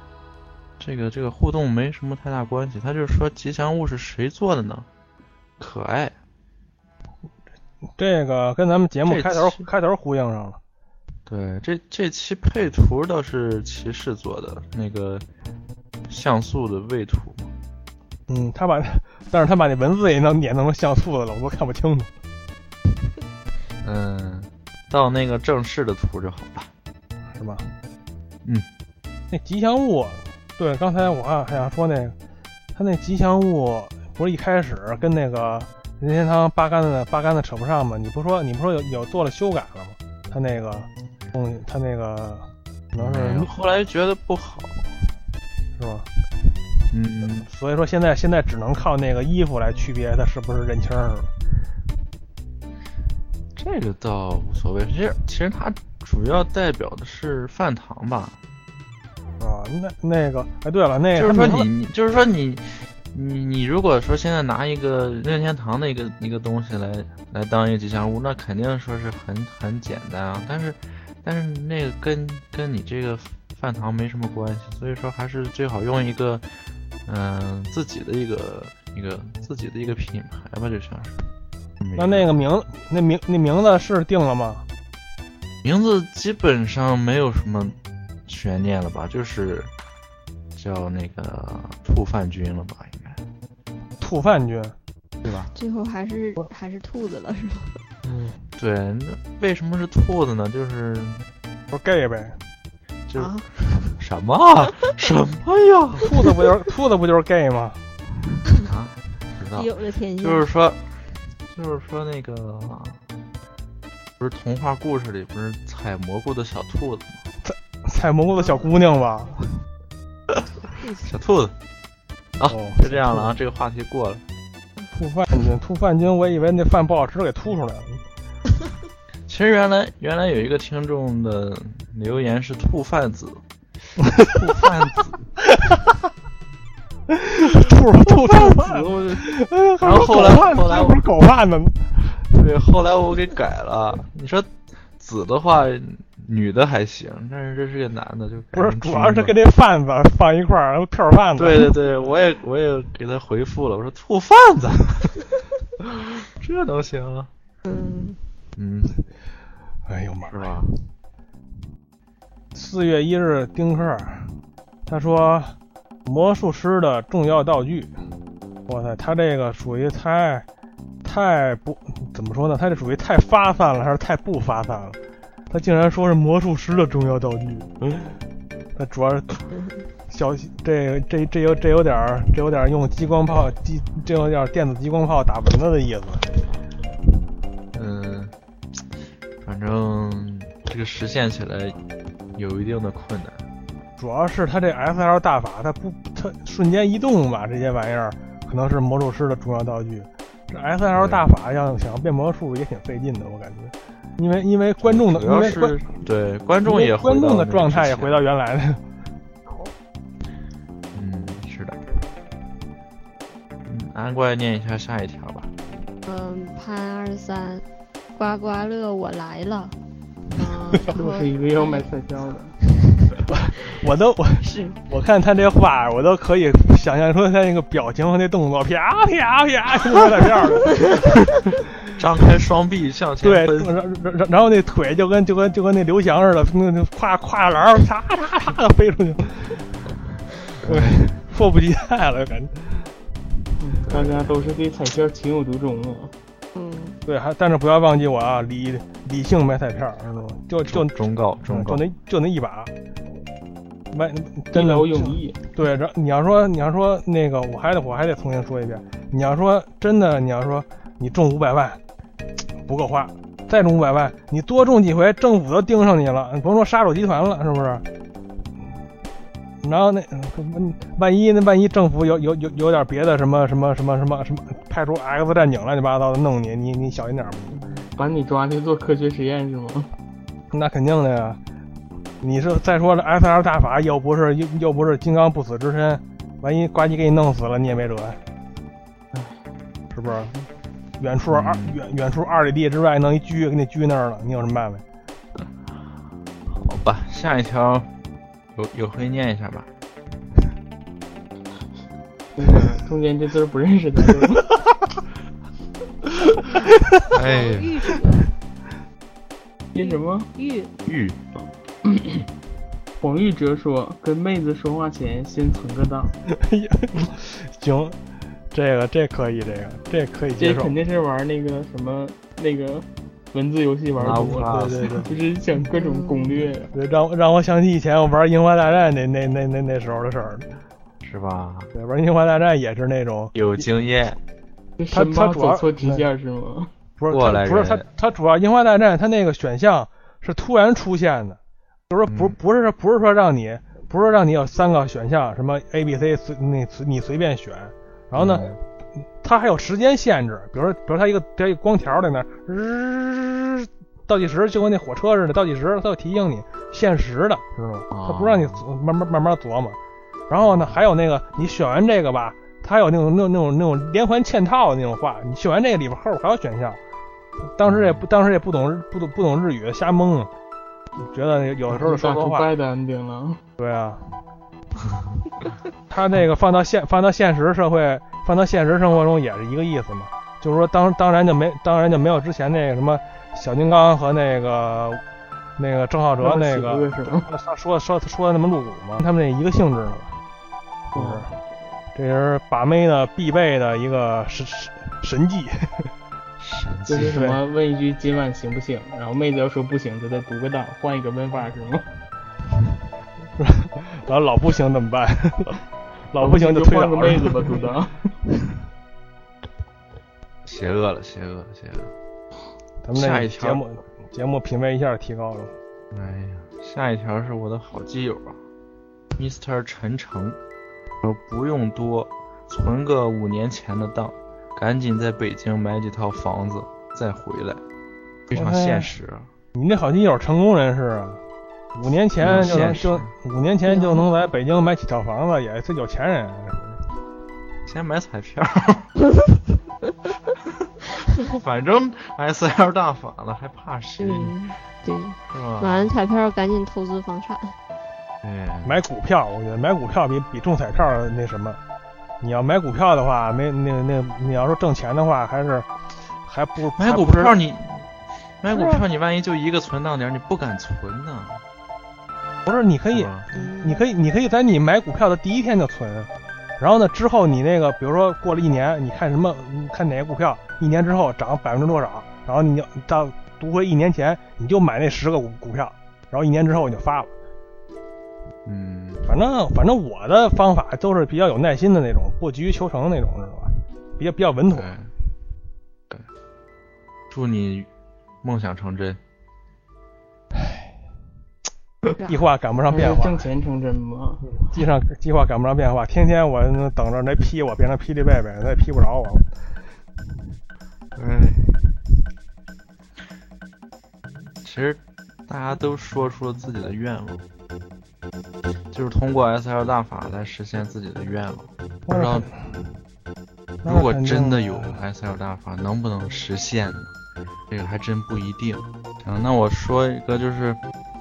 这个这个互动没什么太大关系。他就是说吉祥物是谁做的呢？可爱，这个跟咱们节目这开头期开头呼应上了。对，这这期配图倒是骑士做的，那个像素的位图。嗯，他把，但是他把那文字也弄也弄成像素的了，我都看不清楚。嗯，到那个正式的图就好了。是吧？嗯，那吉祥物，对，刚才我还还想说那个，他那吉祥物不是一开始跟那个任天堂八竿子八竿子扯不上吗？你不说你不说有有做了修改了吗？他那个东西，他那个可能是哎呦后来觉得不好，是吧？嗯，所以说现在现在只能靠那个衣服来区别它是不是认清儿了。这个倒无所谓。其实其实它主要代表的是饭堂吧，啊，那那个，哎，对了，那就个是他名字说你你就是说你你你如果说现在拿一个任天堂的一个一个东西来来当一个吉祥物，那肯定说是很很简单啊。但是但是那个跟跟你这个饭堂没什么关系，所以说还是最好用一个嗯、自己的一个一个自己的一个品牌吧，就像是。那那个名那名那名字是定了吗？名字基本上没有什么悬念了吧，就是叫那个兔饭君了吧，应该兔饭君，对吧？最后还是还是兔子了，是吧？嗯，对，那为什么是兔子呢？就是不是 gay 呗？就是、啊，什 么啊什么呀哎兔子不就是兔子不就是 gay 吗？啊？不知道，有了天性，就是说，就是说那个，不是童话故事里不是采蘑菇的小兔子吗？采蘑菇的小姑娘吧？小兔子啊哦，就这样了啊，这个话题过了。兔饭君，兔饭君，我以为那饭不好吃给吐出来了。其其实原来原来有一个听众的留言是兔 贩子，兔贩子，兔 兔兔贩子，我哎呀，还然后不是后来狗贩子后还来我不是狗贩子吗？对，后来我给改了。你说子的话，女的还行，但是这是个男哎的就改不是，成主猪要是了跟那贩子放一块儿，然后票贩子。对对对，我也我也给他回复了，我说兔贩子， 这能行啊？嗯，嗯，哎呦妈！是吧？四月一日，丁克儿，他说魔术师的重要道具。哇塞，他这个属于太太不怎么说呢？他这属于太发散了，还是太不发散了？他竟然说是魔术师的重要道具。嗯，那主要是小这这这有这有点儿这有点儿用激光炮激这有点儿电子激光炮打蚊子的意思。嗯，反正这个实现起来有一定的困难。主要是它这 S L 大法，它不它瞬间移动吧，这些玩意儿可能是魔术师的重要道具。这 S L 对大法要想变魔术也挺费劲的，我感觉，因为因为观众的主因要为观是对观众因也为观回到众那的个状之态也前回到原来 的。嗯，是的。嗯，安过来念一下下一条吧。嗯，潘二三，刮刮乐我来了。嗯，又说是一个要买彩票的。 我都 我是我看他这话，我都可以想象出他那个表情和那动作，啪啪啪，就有点这样的。 张开双臂向前对，奔，然然然然后那腿就跟就跟就跟那刘翔似的，那那跨跨栏儿，啪啪啪的飞出去，对，迫不及待了，感觉。嗯大家都是对彩票情有独钟啊。嗯，对，还但是不要忘记我啊，理理性买彩票，知道吗？就就嗯忠忠告忠告就，那就那一把，买一真的劳永逸，对，然后你要说你要说那个，我还得我还得重新说一遍，你要说真的，你要说你中五百万不够花，再中五百万，你多中几回，政府都盯上你了，你甭说杀手集团了，是不是？然后那嗯万一那万一政府有有有有点别的什么什么什么什么什么派出 X 战警乱七八糟的弄你，你你小心点儿吧。把你抓去做科学实验是吗？那肯定的呀。你是再说这 S L 大法又不是又又不是金刚不死之身，万一呱唧给你弄死了，你也没辙呀，是不是？远处二、嗯远远处二里地之外弄一狙给你狙那儿了，你有什么办法？好吧，下一条有有会念一下吧。那个中间这字儿不认识的， 哎，玉那什么？玉玉黄玉哲说，跟妹子说话前先存个档， 行，这个这可以，这个 这可以接这受肯。定是玩那个什么那个文字游戏玩多了，啊对对对就是想各种攻略。对，让我让我想起以前我玩《樱花大战》那那那那那时候的事儿。是吧？对，玩《樱花大战》也是那种，有经验，就他生怕他主要走错支线是吗？不是过它来不是它人它主要《樱花大战》它那个选项是突然出现的，就是说不嗯不是说不是说让你不是说让你有三个选项，什么 A、B、C 随你随你随便选，然后呢，它还有时间限制，比如说比如说它一个它一个光条在那儿，日倒计时就跟那火车似的，倒计时它会提醒你限时的，知道吗？它哦不让你琢慢慢慢慢琢磨。然后呢，还有那个你选完这个吧，它还有那种那种那种那种连环嵌套的那种话，你选完这个里边后边还有选项。当时也嗯不当时也不懂日不懂不懂日语，瞎蒙啊，觉得有的时候说打说出话，怪的 ending 了，对啊。他那个放到现放到现实社会，放到现实生活中也是一个意思嘛，就是说当当然就没当然就没有之前那个什么小金刚和那个那个郑浩 哲那个邪恶是吗？他说说说那么露骨吗？他们那一个性质呢，就是嗯这是把妹的必备的一个神神神技。神 就奇是什么问一句今晚行不行，然后妹子要说不行，就再读个档，换一个问法是 吗？然后老不行怎么办？ 老不行就推换倒个了妹子吧，读档。邪恶了，邪恶了，邪恶了。 咱们那下个一节条目节目品味一下提高了。哎呀，下一条是我的好基友啊，Mr. 陈诚，说不用多，存个五年前的档，赶紧在北京买几套房子再回来。非常现实。哎啊 你这好基友成功人士啊，五年前就能现实就五年前就能在北京买起套房子，也是有钱人啊。先买彩票，反正 S L 大法了，还怕谁？嗯，对，是吧？买完彩票赶紧投资房产。对，买股票，我觉得买股票比比中彩票那什么。你要买股票的话，没那那你要说挣钱的话，还是还不买股还不票是你买股票哎你万一就一个存档点，你不敢存呢，不是你可是以吧？你可以，你可以在你买股票的第一天就存，然后呢，之后你那个，比如说过了一年，你看什么，你看哪个股票，一年之后涨百分之多少，然后你就到读回一年前，你就买那十个股股票，然后一年之后你就发了。嗯，反正反正我的方法都是比较有耐心的那种，不急于求成的那种，知道吧？比较比较稳妥对。，对，祝你梦想成真。计划赶不上变还是化挣，钱成真吧。计上计划赶不上变化，天天我等着那劈我变成霹雳贝贝，那也劈不着我。哎，其实大家都说出了自己的愿望，就是通过 S L 大法来实现自己的愿望。不知道那如果肯定真的啊有 S L 大法，能不能实现呢？这个还真不一定。嗯，那我说一个，就是